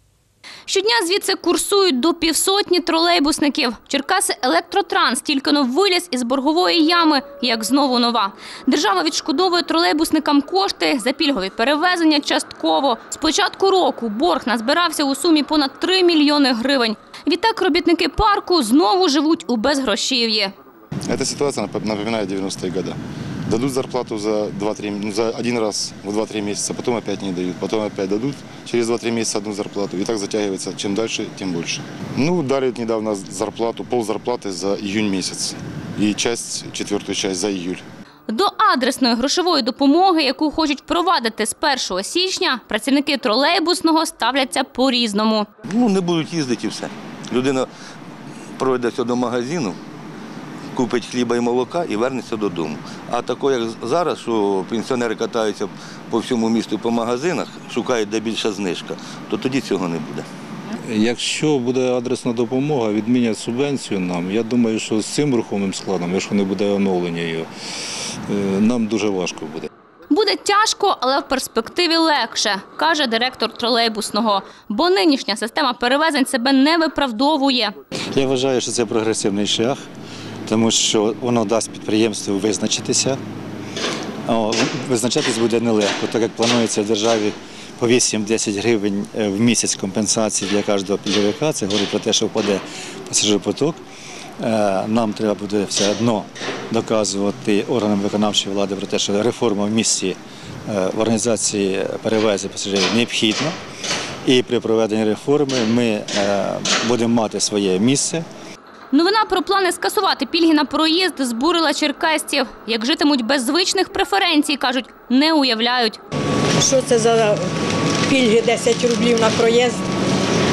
Щодня звідси курсують до півсотні тролейбусників. Черкаси електротранс тільки но виліз із боргової ями, як знову нова. Держава відшкодовує тролейбусникам кошти за пільгові перевезення частково. З початку року борг назбирався у сумі понад 3 мільйони гривень. Відтак робітники парку знову живуть у безгрошів'ї. Эта ситуация нап- напоминает 90-е годы. Дадут зарплату за 2-3, ну, за один раз в 2-3 месяца, потом опять не дают, потом опять дадут через 2-3 месяца одну зарплату. И так затягивается. Чем дальше, тем больше. Ну, дали недавно зарплату, пол зарплаты за июнь месяц. И часть, четвертую часть за июль. До адресної грошової допомоги, яку хочуть впровадити з 1 січня, працівники тролейбусного ставляться по-різному. Ну, не будуть їздити і все. Людина пройдеться до магазину, купить хліба і молока і вернеться додому. А тако, як зараз, що пенсіонери катаються по всьому місту по магазинах, шукають де більша знижка, то тоді цього не буде. Якщо буде адресна допомога, відмінять субвенцію нам. Я думаю, що з цим рухомим складом, якщо не буде оновлення його, е, нам дуже важко буде. Буде тяжко, але в перспективі легше, каже директор тролейбусного. Бо нинішня система перевезень себе не виправдовує. Я вважаю, що це прогресивний шлях, тому що воно дасть підприємству визначитися. Визначатись буде нелегко, так як планується в державі по 8-10 гривень е, в місяць компенсації для кожного пільговика. Це говорить про те, що впаде пасажиропоток. Е, Нам треба буде все одно доказувати органам виконавчої влади про те, що реформа в місті е, в організації перевезень пасажирів необхідна. І при проведенні реформи ми будемо мати своє місце. Новина про плани скасувати пільги на проїзд збурила черкастів. Як житимуть без звичних преференцій, кажуть, не уявляють. Що це за пільги 10 рублів на проїзд?